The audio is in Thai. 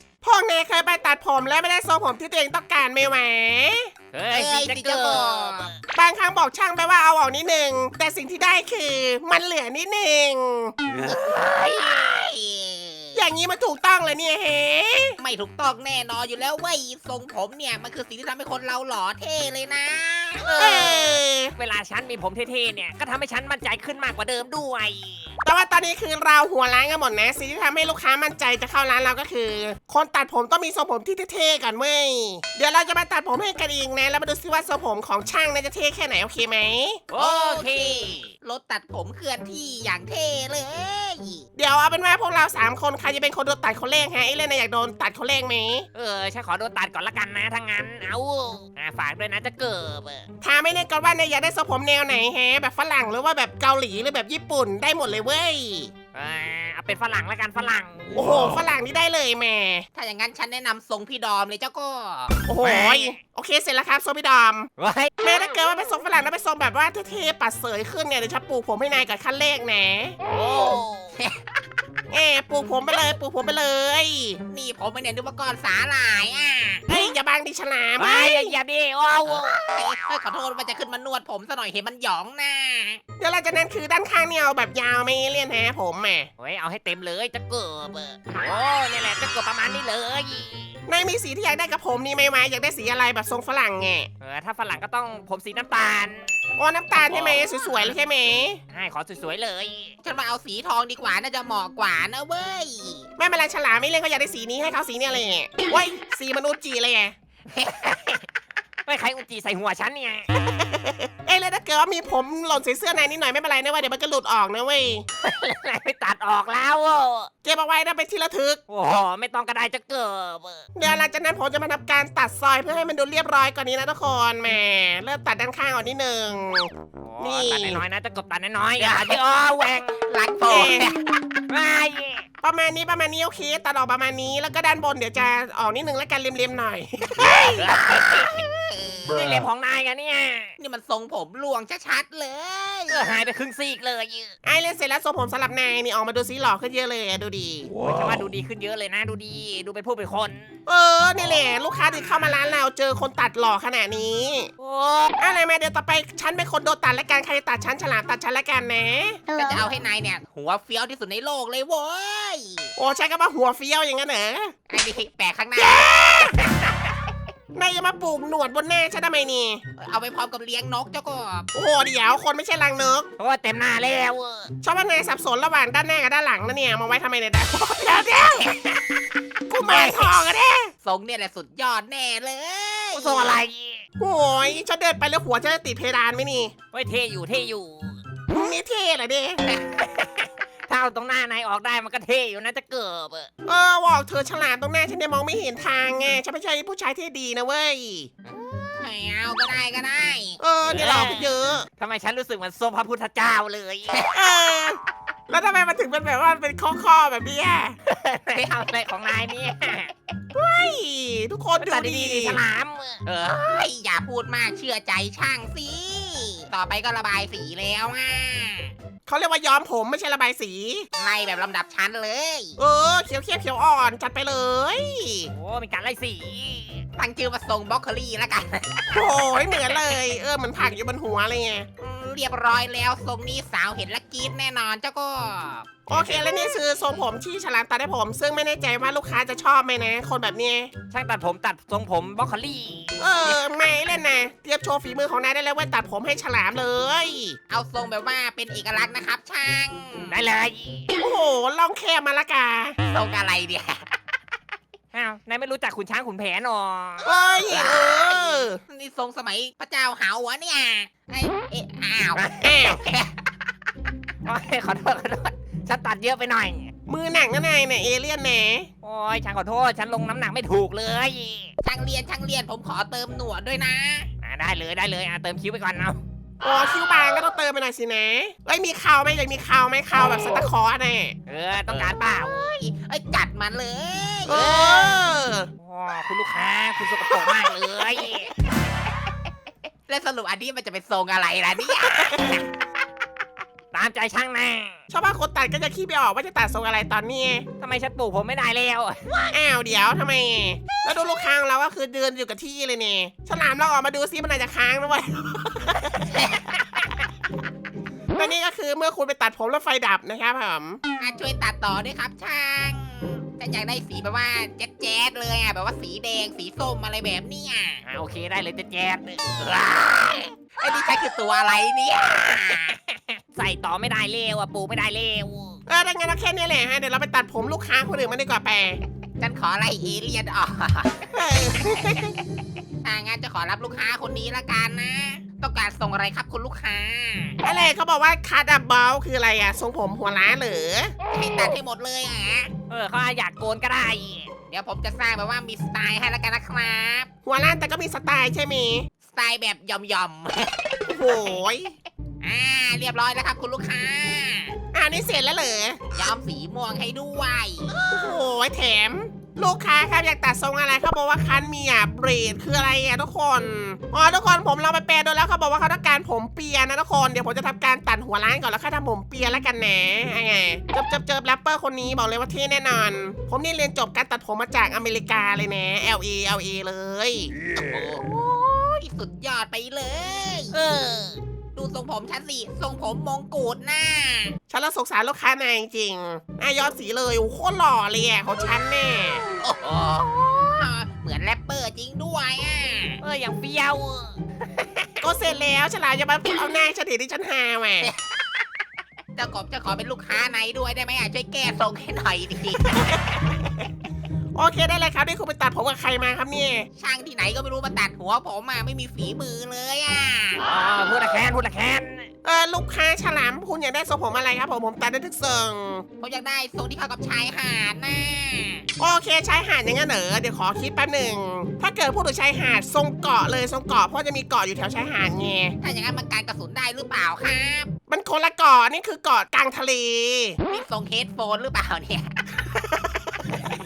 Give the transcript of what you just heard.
พวกนายเคยไปตัดผมแล้วไม่ได้ทรงผมที่ตัวเองต้องการไหมวะเฮ้ยเอ้ยจะสิเกิจะบอกดบางครั้งบอกช่างไปว่าเอาออกนิดนึงแต่สิ่งที่ได้คือมันเหลือนิดนึงอย่างนี้มันถูกต้องเลยเนี่ยเฮ้ไม่ถูกต้องแน่นอนอยู่แล้วเว้ยทรงผมเนี่ยมันคือสิ่งที่ทำให้คนเราหล่อเท่เลยนะ เออ เวลาฉันมีผมเท่ๆเนี่ย ก็ทำให้ฉันมั่นใจขึ้นมากกว่าเดิมด้วย แต่ว่าตอนนี้คือเราหัวร้านกันหมดนะสิ่งที่ทำให้ลูกค้ามั่นใจจะเข้าร้านเราก็คือ คนตัดผมต้องมีทรงผมที่เท่ๆก่อนเว้ยเดี๋ยวเราจะมาตัดผมให้กันเองนะแล้วมาดูซิว่าทรงผมของช่างเน่าจะเท่แค่ไหนโอเคไหมโอเค รถตัดผมเคลื่อนที่อย่างเท่เลย เดี๋ยวเอาเป็นว่าพวกเราสามคนใครจะเป็นคนโดนตัดคนแรกฮะไอ้เล่นนะอยากโดนตัดคนแรกไหมเออฉันขอโดนตัดก่อนละกันนะถ้างั้นเอาอ่าฝากด้วยนะจะเกิดถามไม่เล่นก่อนว่าเนี่ยอยากได้ทรงผมแนวไหนฮะแบบฝรั่งหรือว่าแบบเกาหลีหรือแบบญี่ปุ่นได้หมดเลยเว้ย อ่าเอาเป็นฝรั่งละกันฝรั่งโอ้โหฝรั่งนี่ได้เลยแหม่ถ้าอย่างนั้นฉันแนะนำทรงพี่ดอมเลยเจ้าก็โอ้โหโอเคเสร็จแล้วครับโซพี่ดอมไว้แม่ถ้าเกิดว่าเป็นทรงฝรั่งแล้วเป็นทรงแบบว่าเท่ๆปัดเสยขึ้นเนี่ยเดี๋ยวฉันปลูกผมให้นายกับขั้นเลขนะโอ้ เอ้ปลูกผมไปเลยปลูกผมไปเลย นี่ผมเป็นเนี่ยนึกว่าก้อนสาหร่ายอะเฮ้ยอย่าบังดิฉลามไม่เฮ้ยอย่าดิโอ้โหเฮ้ยเฮ้ยขอโทษมันจะขึ้นมานวดผมซะหน่อยเห็นมันหยองหน้าเดี๋ยวเราจะนั้นคือด้านข้างเนี่ยเอาแบบยาวไม่เลี่ยนแฮะผมแหม่เฮ้ยเอาให้เต็มเลยจะเกิดโอ้เนี่ยแหละจะเกิดประมาณนี้เลย นายมีสีที่อยากได้กับผมนี่ไหมวะอยากได้สีอะไรแบบทรงฝรั่งไงเออถ้าฝรั่งก็ต้องผมสีน้ำตาลโอ้น้ำตาลใช่ไหมสวยๆเลยใช่ไหมให้ขอสวยๆเลย ฉันมาเอาสีทองดีกว่าน่าจะเหมาะกว่านะเว้ยไม่เป็นไรฉลามไม่เล่นเขาอยากได้สีนี้ให้เขาสีเนี่ยเลยเว้ยสีมนุษย์จีเลยไง ไม่ใครอุจจีใส่หัวฉันเนี่ย เอ้ยแล้วถ้าเกิดว่ามีผมหล่นใส่เสื้อนายนิดหน่อยไม่เป็นไรนะเว้ยเดี๋ยวมันก็หลุดออกนะเว้ยไม่ตัดออกแล้วโอ้เก็บเอาไว้นะเป็นที่ระทึกโหไม่ต้องก็ได้จะเกิดเดี๋ยวหลังจากนั้นผมจะมาทำการตัดซอยเพื่อให้มันดูเรียบร้อยกว่านี้นะทุกคนแหมเริ่มตัดด้านข้างก่อนนิดหนึ่งนี่ ตัดน้อยๆนะจะกดตัดน้อยๆอย่าที่อ้อแหวงหลังผเอ๊มะไม่ ประมาณนี้ประมาณนี้โอเคตัดออกประมาณนี้แล้วก็ด้านบนเดี๋ยวจะออกนิดนึงแล้วกันเลียมๆหน่อย นี่เล็บของนายกันเนี่ยนี่มันทรงผมลวงชัดๆเลยเออหายไปครึ่งซีกเลยไอเล่นเสร็จแล้วทรงผมสลับนายนี่ออกมาดูสีหล่อขึ้นเยอะเลยอะดูดี โอ้ยฉันว่าดูดีขึ้นเยอะเลยนะ ดูดี ดูเป็นผู้เป็นคน เออนี่แหละลูกค้าที่เข้ามาร้านเราเจอคนตัดหล่อขนาดนี้โอ้อะไรมาเดี๋ยวต่อไปฉันเป็นคนโดนตัดแล้วกันใครจะตัดฉันฉลามตัดฉันแล้วกันนะ ก็จะเอาให้นายเนี่ย หัวเฟี้ยวที่สุดในโลกเลยเว้ยโอ้ใช้ก็ว่าหัวเฟี้ยวอย่างนั้นเหรอไอ้นี่แปะข้างหน้า นายจะมาปลูกหนวดบนหน้าฉันทำไมนี่เอาไปพร้อมกับเลี้ยงนกเจ้าก็โอ้โหเดี๋ยวคนไม่ใช่รังนกโอ้เต็มหน้าแล้วชอบว่านายสับสนระหว่างด้านหน้ากับด้านหลังนะเนี่ยมาไว้ทำไมเนี่ยได้เดี๋ยวเดี๋ยวกูมาทองกันแน่ทรงเนี่ยแหละสุดยอดแน่เลยส่งอะไร โอ้ยฉันเดินไปแล้วหัวฉันจะติดเพดานไหมนี่เฮ้ยเท่อยู่เท่อยู่ นี่เท่เหรอเด้ถ้าเอาตรงหน้านายออกได้มันก็เท่อยู่นะจะเกิดเออบอกเธอฉลาดตรงหน้าฉันเนี่ยมองไม่เห็นทางไงฉันไม่ใช่ผู้ชายที่ดีนะเว้ย ไม่เอาก็ได้ก็ได้เออเนี่ยหลอกเยอะ ทำไมฉันรู้สึกเหมือนทรงพระพุทธเจ้าเลย เออ แล้วทำไมมันถึงเป็นแบบว่าเป็นข้อๆแบบเนี้ยไม่เอาอะไรของนายเนี่ยเฮ้ยทุกคนดูตัดดีดีๆฉลามเอ้ยอย่าพูดมากเชื่อใจช่างสิ ต่อไปก็ระบายสีแล้วอะ เขาเรียกว่าย้อมผมไม่ใช่ระบายสี ไล่แบบลำดับชั้นเลย เออเขียวเขียวเขียวอ่อนจัดไปเลยโอ้มีการไล่สีตั้งชื่อว่าทรงบล็อกโคลี่แล้วกัน โอ้ยเหมือนเลย เออเหมือนผักอยู่บนหัวเลยไงอืมเรียบร้อยแล้วทรงนี้สาวเห็นและกรีดแน่นอนเจ้าก็ โอเคแล้วนี่คือทรงผมที่ฉลามตัดให้ผม ซึ่งไม่แน่ใจว่าลูกค้าจะชอบไหมนะ คนแบบเนี้ยช่างตัดผมตัดทรงผมบล็อกโคลี่ เออไม่เล่นนะเทียบโชว์ฝีมือของนายได้แล้วเว่าตัดผมให้ฉลามเลย เอาทรงแบบว่าเป็นเอกลักษณ์นะครับ ช่าง ได้เลยโอ้โหลองแค่มาละกาทรงอะไรเนี่ย อ้าวนายไม่รู้จักขุนช้างขุนแผนหรอ เอ้ยเออนี่ทรงสมัยพระเจ้าเหาวะเนี่ยไอ้เอ๊ะอ้าวแอบโอ้ยขอโทษขอโทษ ฉันตัดเยอะไปหน่อย มือหนักนะนายเนี่ยเอเลี่ยนแหนโอ้ยฉันขอโทษ ฉันลงน้ำหนักไม่ถูกเลยช่างเรียนช่างเรียนผมขอเติมหนวดด้วยนะอ่าได้เลยได้เลยอะเติมคิ้วไปก่อนเอาโอ้คิ้วบางก็ต้องเติมไปหน่อยสินะเอ้ยมีเข่าไหมอยากมีเข่าไหมเข่าแบบสตาร์คอร์น่ะเออต้องการเปล่าเอ้ยจัดมันเลยเออโอ้อ๋อคุณลูกค้าคุณสกปรกมากเลย แล้วสรุปอันนี้มันจะเป็นทรงอะไรล่ะเนี่ยตามใจช่างแน่ชาวบ้านคนตัดก็จะคิดไม่ออกว่าจะตัดทรงอะไรตอนนี้ ทำไมฉันปลูกผมไม่ได้แล้ว อ้าวเดี๋ยวทำไม แล้วดูลูกค้างเราก็คือเดินอยู่กับที่เลยเนี่ยฉลามเราออกมาดูซิมันอาจจะค้างด้วย และนี่ก็คือเมื่อคุณไปตัดผมแล้วไฟดับนะครับผมอะช่วยตัดต่อด้วยครับช่างฉันอยากได้สีแบบว่าแจ๊ดแจ๊ดๆเลยอะแบบว่าสีแดงสีส้มอะไรแบบเนี้ยอ่าโอเคได้เลยจะแจ๊ดไอ้นี่ใช่คือตัวอะไรเนี่ย ใส่ต่อไม่ได้เร็วอะปลูกไม่ได้เร็วเออดังนั้นเราแค่นี้แหละฮะ เดี๋ยวเราไปตัดผมลูกค้าคนอื่นมาดีกว่าแปรฉันขอไล่เอเลียนออกเออถ้างั้นจะขอรับลูกค้าคนนี้ละกันนะ ต้องการส่งอะไรครับคุณลูกค้า อะไรเขาบอกว่าคัตอัพบอลคืออะไรอะทรงผมหัวล้านเหรือจะให้ตัดให้หมดเลยอะ เออเขาอยากโกนก็ได้ เดี๋ยวผมจะสร้างแบบว่ามีสไตล์ให้ละกันนะครับ หัวล้านแต่ก็มีสไตล์ใช่ไหมสไตล์แบบหย่อมโอ้โหยๆอ่าเรียบร้อยแล้วครับคุณลูกค้า อ่านี่เสร็จแล้วเหรอ ย้อมสีม่วงให้ด้วย โอ้โหแถม ลูกค้าครับอยากตัดทรงอะไรเขาบอกว่าคันมีอะเบรดคืออะไรอะทุกคน อ๋อทุกคนผมเราไปแปลดูแล้วเขาบอกว่าเขาต้องการผมเปียนะทุกคน เดี๋ยวผมจะทำการตัดหัวล้านก่อนแล้วค่อยทำผมเปียแล้วกันนะไงเจิบเจิบเจิบแรปเปอร์คนนี้บอกเลยว่าเท่แน่นอน ผมนี่เรียนจบการตัดผมมาจากอเมริกาเลยนะ LA LA เลย โอ้โหสุดยอดไปเลย เออ ดูทรงผมฉันสิทรงผมมงกุฎน่ะฉันละสงสารลูกค้านายจริงๆอะย้อนสีเลยโอ้โหโคตรหล่อเลยอะของฉันแน่โอ้โหเหมือนแรปเปอร์จริงด้วยอะเอออย่างเฟี้ยวก็เสร็จแล้วฉลามจะมาเอาหน้าฉันเห็นที่ฉันหาแหมเจ้ากบจะขอเป็นลูกค้าในด้วยได้ไหมอะช่วยแก้ทรงให้หน่อยดิ โอเคได้เลยครับนี่คุณไปตัดผมกับใครมาครับเนี่ยช่างที่ไหนก็ไม่รู้มาตัดหัวผมอะไม่มีฝีมือเลยอะอ๋อพูดละแคนพูดละแคนเออลูกค้าฉลามคุณอยากได้ทรงผมอะไรครับผมผมตัดได้ทุกทรงผมอยากได้ทรงที่เข้ากับชายหาดน่ะโอเคชายหาดอย่างนั้นเหรอเดี๋ยวขอคิดแป๊บหนึ่งถ้าเกิดพูดถึงชายหาดทรงเกาะเลยทรงเกาะเพราะจะมีเกาะอยู่แถวชายหาดไงถ้าอย่างนั้นมันการกระสุนได้หรือเปล่าครับ มันคนละเกาะนี่คือเกาะกลางทะเลนี่ทรงเฮดโฟนหรือเปล่าเนี่ย